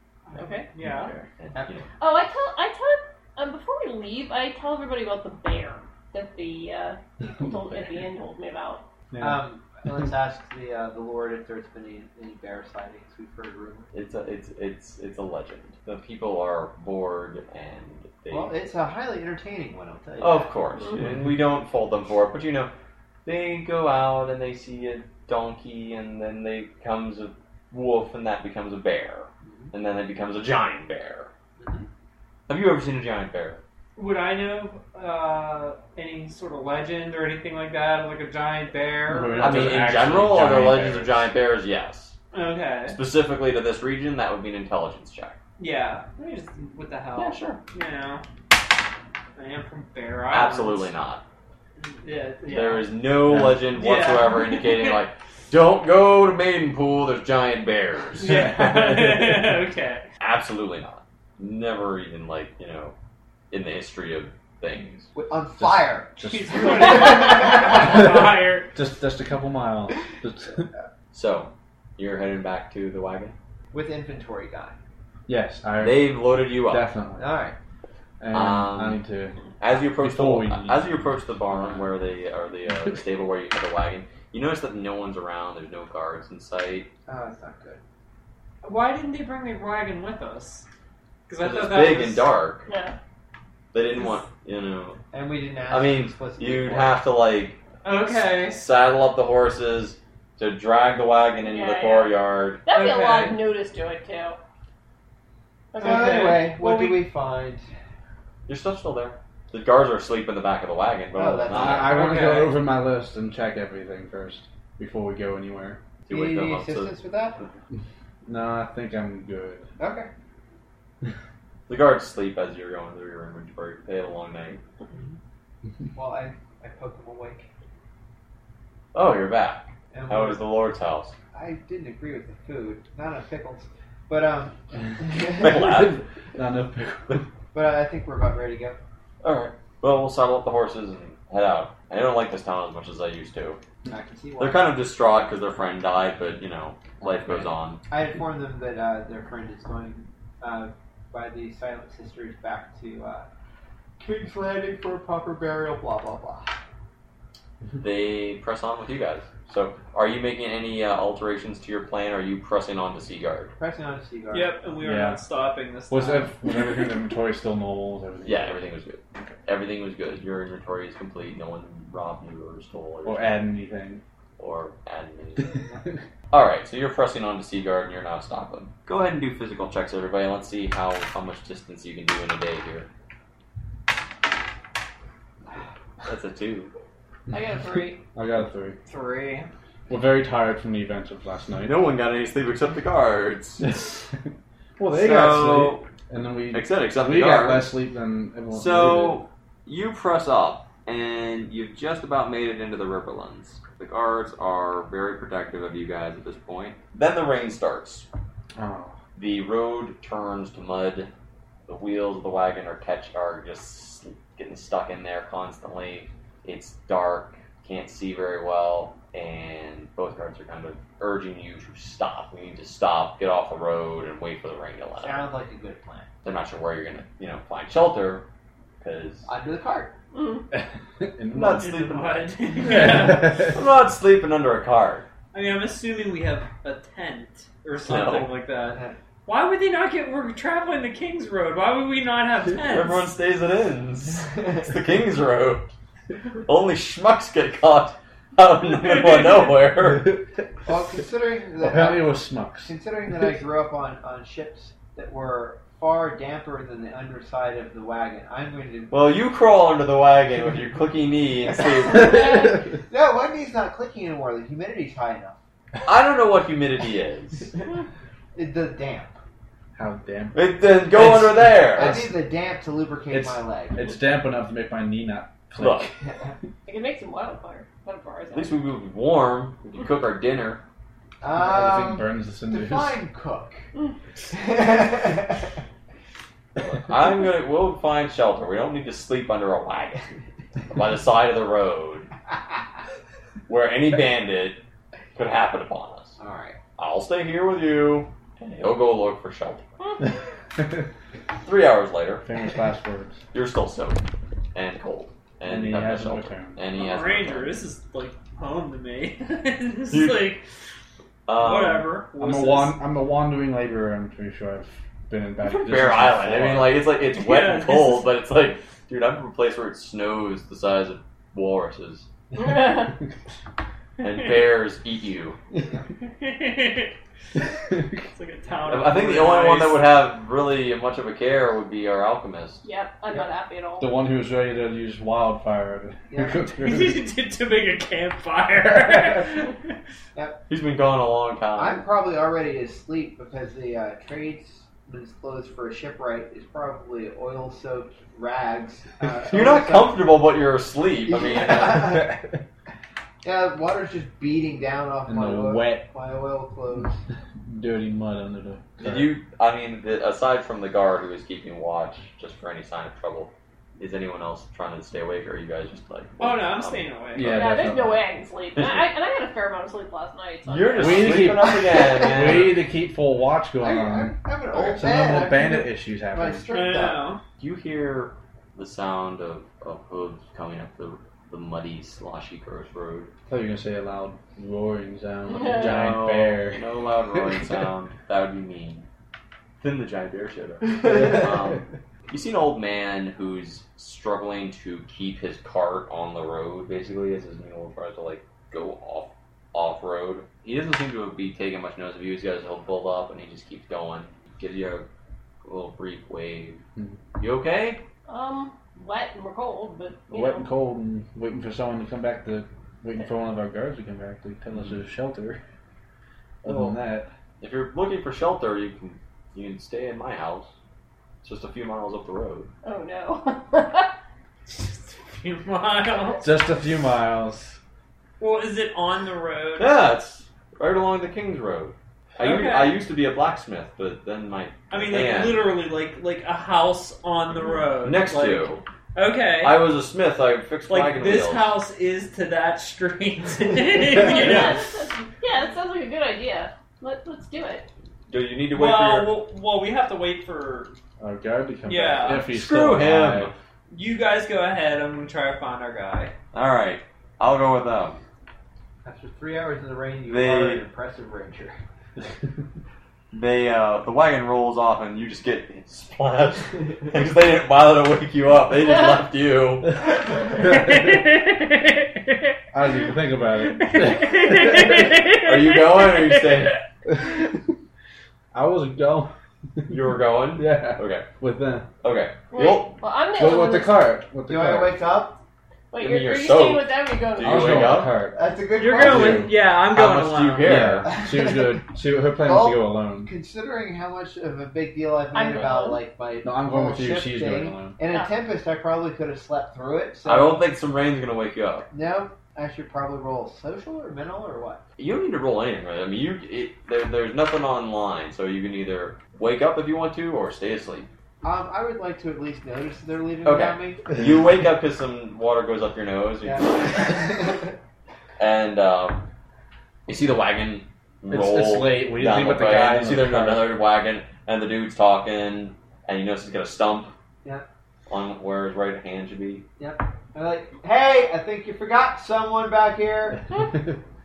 Okay. Yeah. And, you know, Oh, I tell I tell um, before we leave, I tell everybody about the bear that the uh, people told at the end told me about. Yeah. Um, Let's ask the uh, the Lord if there's been any, any bear sightings. We've heard rumors. It's a it's it's it's a legend. The people are bored and they. Well, it's a highly entertaining one, I'll tell you. Of that. course, Mhm. and we don't fault them for it. But you know, they go out and they see a donkey, and then they becomes a wolf, and that becomes a bear, Mhm. and then it becomes a giant bear. Mhm. Have you ever seen a giant bear? Would I know uh, any sort of legend or anything like that, like a giant bear? We're I not mean, just in actually general, are there giant legends of bears. giant bears? Yes. Okay, Specifically to this region, that would be an intelligence check. yeah. Let me just, what the hell? sure. You know, I am from Bear Island. Absolutely not. Yeah, yeah. There is no Yeah. legend Yeah. whatsoever indicating like, don't go to Maidenpool. There's giant bears. Yeah. okay. Absolutely not. Never even like you know, in the history of things. Wait, on fire. Just, He's putting it on fire. just, just a couple miles. Just- So, you're headed back to the wagon. With inventory guy. yes, I They've loaded you up. definitely. Alright. And Um, I need to. As you approach Before the we- as you approach the barn where the or the, uh, the stable where you have the wagon, you notice that no one's around. There's no guards in sight. Oh, that's not good. Why didn't they bring their wagon with us? Because I It's thought that big was... and dark. No. They didn't want you know. And we didn't ask I mean, explicitly You'd for have to like Okay. saddle up the horses to drag the wagon into Yeah, the yeah. courtyard. That'd be a lot Okay. of notice to it, too. it. Uh, So Okay. Uh, anyway, Well, what do we find? Your stuff's still there. The guards are asleep in the back of the wagon, but Oh, other that's than that, I, I want to go Okay. over my list and check everything first before we go anywhere. you Do you wake need any them up. So assistance with that? No, I think I'm good. Okay. the guards sleep as you're going through your inventory. They had a long night. Well, I, I poke him awake. Oh, you're back. And How was the Lord's house? I didn't agree with the food. Not on pickles. But, um. Laugh. Not enough people. but I think we're about ready to go. All right. Well, we'll saddle up the horses and head out. I don't like this town as much as I used to. I can see They're why. kind of distraught because their friend died, but you know, life goes on. I informed them that uh, their friend is going uh, by the Silent Sisters back to uh, King's Landing for a proper burial, blah, blah, blah. They press on with you guys. So, are you making any uh, alterations to your plan? Or are you pressing on to Seaguard? Pressing on to Seaguard. Yep, and we are Yeah. not stopping this Was, time. ev- was everything in the inventory still normal? Was everything Yeah, everything was good. Everything was good. Your inventory is complete. No one robbed you or stole Or add anything? or added anything. All right, so you're pressing on to Seaguard, and you're now stopping. Go ahead and do physical checks, everybody. Let's see how how much distance you can do in a day here. That's a two. I got a three. I got a three. Three. We're very tired from the events of last night. No one got any sleep except the guards. well, they got sleep, and then we Except except we the got guards. less sleep than everyone. So you press up, and you've just about made it into the Riverlands. The guards are very protective of you guys at this point. Then the rain starts. we did. Oh. The road turns to mud. The wheels of the wagon are catch are just getting stuck in there constantly. It's dark, can't see very well, and both guards are kind of urging you to stop. We need to stop, get off the road, and wait for the rain to let up. Sounds like a good plan. They're not sure where you're gonna, you know, find shelter because Under the cart. Mm. In the I'm not mud. In the sleeping. mud. yeah. I'm not sleeping under a car. I mean, I'm assuming we have a tent or something No. like that. Why would they not get? We're traveling the King's Road. Why would we not have tents? Everyone stays at inns. It's the King's Road. Only schmucks get caught out in the middle of nowhere. Well, considering that Apparently, it was Smucks. Considering that I grew up on, on ships that were far damper than the underside of the wagon, I'm going to. Well, you crawl under the wagon with your clicky knee and sleep. No, my knee's not clicking anymore. The humidity's high enough. I don't know what humidity is. It, the damp. How damn! It, then go It's- under there. I It's- need the damp to lubricate it's- my leg. It's damp enough to make my knee not click. Look, I can make some wildfire. Not a bar, is at least we will be warm. We can cook our dinner. Everything um, burns the cinders. define cook. I'm gonna. We'll find shelter. We don't need to sleep under a wagon by the side of the road where any bandit could happen upon us. All right. I'll stay here with you, and he'll go look for shelter. Hmm. Three hours later, Famous last words. you're still soaked and cold. and he at the hasn't shelter. returned. And he I'm a has ranger, this is like home to me. this is Dude. like Um, whatever. I'm a wan- I'm a wandering laborer. I'm pretty sure I've been in I'm bad. from Bear positions Island. I before. mean, like it's like it's wet Yeah, and this cold, is- but it's like, dude, I'm from a place where it snows the size of walruses, and bears eat you. it's like a town. of I think the only one that would have really much of a care would be our alchemist. Yep, I'm not happy at all. the one who was ready to use wildfire. To Yeah. to, to make a campfire. He's been gone a long I'm time. probably already asleep because the uh, tradesman's clothes for a shipwright is probably oil-soaked rags. Uh, You're not oil-soaked- comfortable, but you're asleep. I mean, uh, Yeah, water's just beating down off in my the oil, wet, my oil clothes. dirty mud under the. did you? I mean, the, aside from the guard who is keeping watch just for any sign of trouble, is anyone else trying to stay awake, or are you guys just like? um, oh no, I'm staying away. Yeah, yeah, there's definitely. no way I can sleep. And I, and I had a fair amount of sleep last night. So You're just We need to sleeping keep- up again, man. We need to keep full watch I, going on. I'm, I'm an Okay. old Some normal man. bandit I'm issues my happen. I strength up. know. You hear the sound of, of hooves coming up the, the muddy, sloshy gross road. I thought you were gonna say a loud roaring sound like No. a giant no, bear. No loud roaring sound. That would be mean. Then the giant bear showed up. Um, you see an old man who's struggling to keep his cart on the road, basically, as his mule tries to like go off off road. He doesn't seem to be taking much notice of you. He's got his whole build up, and he just keeps going. Gives you a, little brief wave. Hmm. You okay? um wet and we're cold, but you Wet know. and cold, and waiting for someone to come back to, waiting for one of our guards to come back to tell us there's shelter. Other Well, than that, If you're looking for shelter, you can you can stay in my house. It's just a few miles up the road. Oh no. Just a few miles. just a few miles. Well, is it on the road? Yeah, it's right along the King's Road. I, u- Okay. I used to be a blacksmith, but then my I mean, like Yeah. literally, like like a house on the road. next like, to Okay. I was a smith. I fixed like wagon this wheels. house is to that street. You yeah, know? that sounds- yeah, that sounds like a good idea. Let, let's do it. Do you need to wait Well, for your? well, well, we have to wait for Our guard to come Yeah. back if he's Screw still him. alive. you guys. Go ahead. I'm gonna try to find our guy. All right, I'll go with them. After three hours in the rain, you They- are an impressive ranger. They uh, the wagon rolls off, and you just get splashed because they didn't bother to wake you up. They just left you. I didn't even think about it. Are you going or are you staying? I was going. You were going. Yeah, Okay. with them. Okay. Wait, Well, well, I'm the only Go one with the that's- cart. With the Do I cart. wake up? Wait, I you're, mean, you're are you staying soaked. with them? Or you going? Do I was you going wake with up? the cart. That's a good You're question. going. Yeah, I'm How going much do you alone. care? Yeah, she was good. She her plan was to go alone. Considering how much of a big deal I've I'm made about going. like my No, I'm going whole with you. ship She's thing, going alone. in a Yeah. tempest, I probably could have slept through it. So I don't think some rain's gonna wake you up. No, I should probably roll social or mental or what? You don't need to roll anything, right? I mean, you it, there, there's nothing online, so you can either wake up if you want to or stay asleep. Um, I would like to at least notice they're leaving Okay. without me. You wake up because some water goes up your nose, you- Yeah. and um, you see the wagon It's, roll it's late. We didn't down think the about the road. guy. You in see the there's cart. another wagon, and the dude's talking, and you notice he's got a stump Yeah. on where his right hand should be. I'm like, hey, I think you forgot someone back here. Do